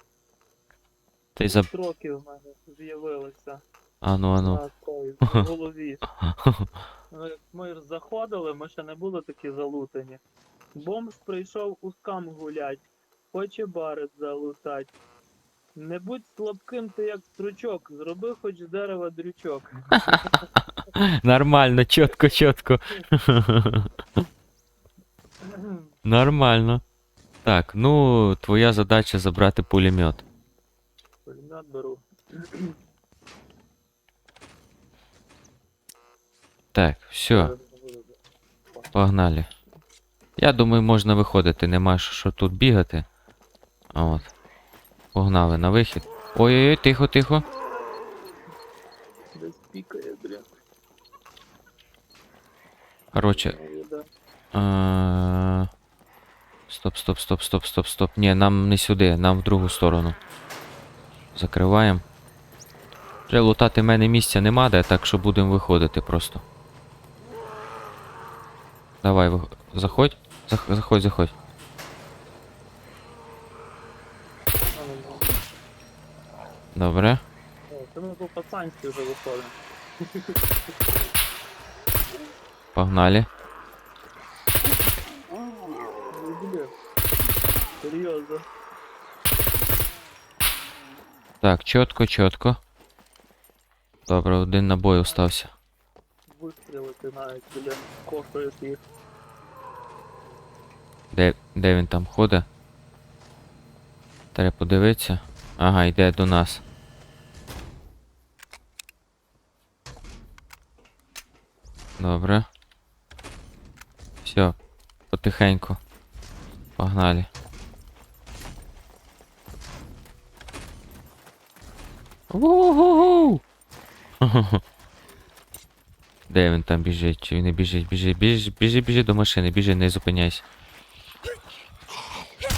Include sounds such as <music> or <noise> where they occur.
Ти за. Строки в мене з'явилися Ану, ану. на той, <laughs> в голові. Ну, як Ми ж заходили, ми ще не були такі залутані. Бомж прийшов у скам гулять, хоче барит залутать. Не будь слабким ти як стручок, зроби хоч з дерева дрючок. <laughs> Нормально, чітко, чітко. <laughs> Нормально. Так, ну, твоя задача забрати пулемет. Пулемет беру. Так, все, погнали. Я думаю, можна виходити, нема що тут бігати. А От. Погнали на вихід. Ой-ой-ой, тихо, тихо. Десь пікає, блін. Короче, Ну. Е, Стоп, стоп, стоп, стоп, стоп, стоп. Ні, нам не сюди, нам в другу сторону. Закриваємо. Вже лутати в мене місця нема, де, так що будемо виходити просто. Давай, заходь. Заходь, заходь. А, ну, ну. Добре. О, Це ми по пацанськи вже виходимо. Погнали. Ну, блін. Серйозно. Так, чітко, чітко. Добре, один набой остався. Вистрілити навіть, блін, кофтують їх. Де, де він там ходить? Треба подивитися. Ага, йде до нас. Добре. Все, потихеньку. Погнали. Ву-ху-ху! <laughs> Де він там біжить? Чи він не біжить? Біжить, біжить, біжить, біжить до машини, біжи, не зупиняйся.